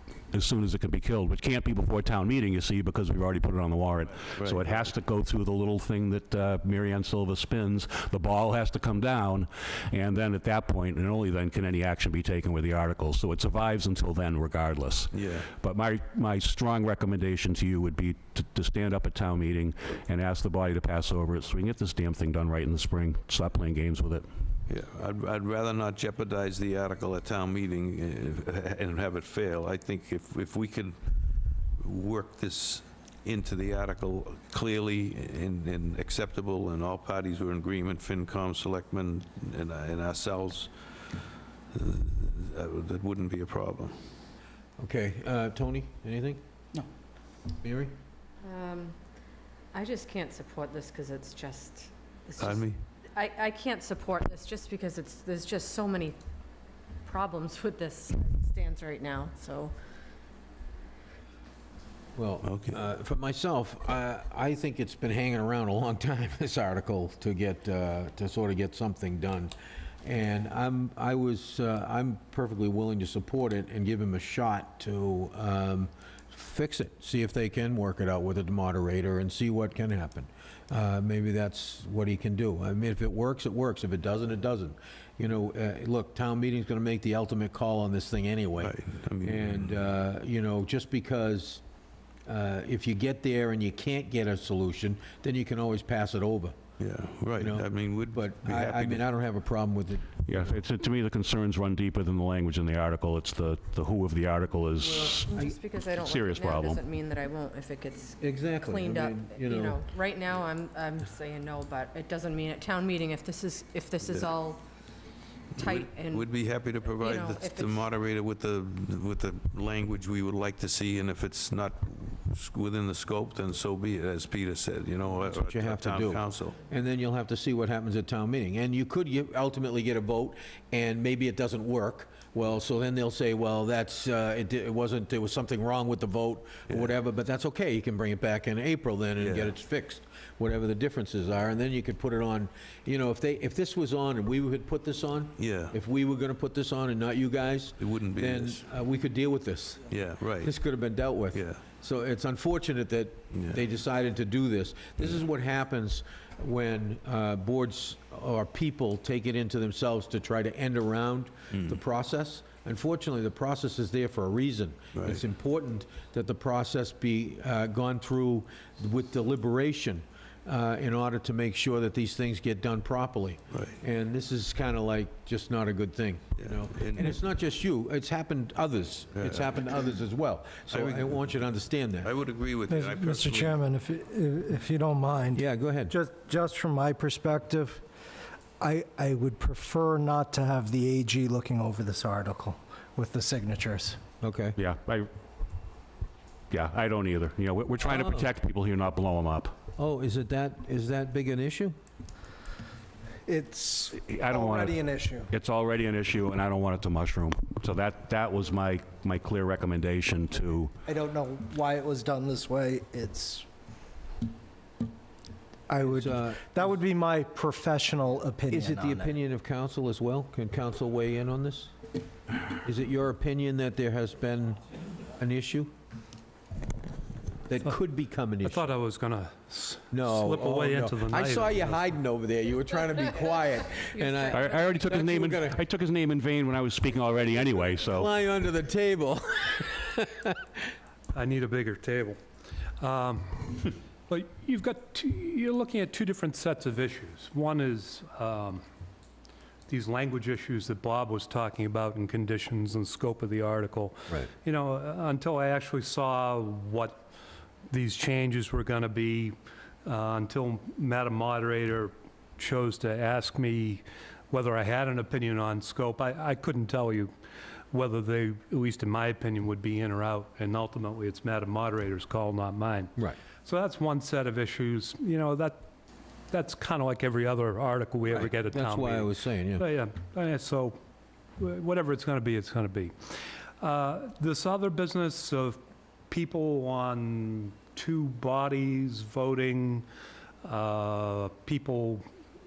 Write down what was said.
as soon as it can be killed, which can't be before town meeting, you see, because we've already put it on the warrant. So it has to go through the little thing that uh, Mary Ann Silva spins, the ball has to come down, and then at that point, and only then, can any action be taken with the article. So it survives until then regardless. Yeah. But my, my strong recommendation to you would be to, to stand up at town meeting and ask the body to pass over it so we can get this damn thing done right in the spring. Stop playing games with it. Yeah, I'd, I'd rather not jeopardize the article at town meeting uh, and have it fail. I think if, if we could work this into the article clearly and, and acceptable, and all parties were in agreement, FinCom, Selectmen, and, and ourselves, uh, that that wouldn't be a problem. Okay, uh, Tony, anything? No. Mary? Um, I just can't support this because it's just, it's just, Pardon me? I, I can't support this just because it's, there's just so many problems with this as it stands right now, so. Well, Okay. uh, for myself, I I think it's been hanging around a long time, this article, to get, uh, to sort of get something done. And I'm, I was, uh, I'm perfectly willing to support it and give him a shot to um, fix it, see if they can work it out with the moderator and see what can happen. Uh, Maybe that's what he can do. I mean, if it works, it works. If it doesn't, it doesn't. You know, uh, look, town meeting's going to make the ultimate call on this thing anyway. Right, I mean- And, uh, you know, just because uh, if you get there and you can't get a solution, then you can always pass it over. Yeah, right, know, I mean, we'd But be I, I happy mean, to... I don't have a problem with it. Yeah, it's, to me, the concerns run deeper than the language in the article. It's the, the who of the article is, Just because I don't like serious it now problem. doesn't mean that I won't if it gets Exactly. cleaned up. You know, right now, I'm, I'm saying no, but it doesn't mean at town meeting, if this is, if this is Yeah. all tight and. We'd be happy to know, provide the- if the it's- moderator with the, with the language we would like to see, and if it's not s- within the scope, then so be it, as Peter said, you know, or- what you or have to town do. council. And then you'll have to see what happens at town meeting. And you could get- ultimately get a vote, and maybe it doesn't work. Well, so then they'll say, well, that's, uh, it di- it wasn't, there was something wrong with the vote, or whatever, but that's okay. You can bring it back in April then and get Yeah. it fixed, whatever the differences are. And then you could put it on, you know, if they, if this was on and we would put this on? Yeah. If we were going to put this on and not you guys? It wouldn't be Then this. uh, we could deal with this. Yeah, right. This could have been dealt with. Yeah. So it's unfortunate that Yeah. they decided to do this. This is what happens when uh, boards or people take it into themselves to try to end around Mm. the process. Unfortunately, the process is there for a reason. It's Right. important that the process be uh, gone through with deliberation uh, in order to make sure that these things get done properly. Right. And this is kind of like just not a good thing, you know? and- And it's not just you, it's happened others. It's happened to others as well. So I want you to understand I that. would agree with you. I Mr. personally- Chairman, if, you- if if you don't mind. Yeah, go ahead. Just, just from my perspective, I, I would prefer not to have the AG looking over this article with the signatures. Okay. yeah, I, yeah, I don't either. You know, we're, we're trying to Oh. protect people here, not blow them up. Oh, is it that, is that big an issue? It's I don't want to. already an issue. It's already an issue, and I don't want it to mushroom. So that, that was my, my clear recommendation to, I don't know why it was done this way. It's, I would, It's, uh, that would be my professional opinion Is it the on opinion of council as well? Can council weigh in on this? Is it your opinion that there has been an issue? That could become an I issue? thought I was gonna s- No. slip oh, away no. into the I night. saw you hiding over there. You were trying to be quiet. And I, I I already took his Thought you name, were in gonna- I took his name in vain when I was speaking already anyway, so. fly under the table. I need a bigger table. Um, But you've got, two- you're looking at two different sets of issues. One is um, these language issues that Bob was talking about and conditions and scope of the article. Right. You know, uh, until I actually saw what these changes were going to be, uh, until Madam Moderator chose to ask me whether I had an opinion on scope, I I couldn't tell you whether they, at least in my opinion, would be in or out, and ultimately, it's Madam Moderator's call, not mine. Right. So that's one set of issues, you know, that, that's kind of like every other article we ever get at town That's why I meeting. was saying, yeah. But Yeah, uh, so wh- whatever it's going to be, it's going to be. Uh, This other business of people on two bodies voting, uh, people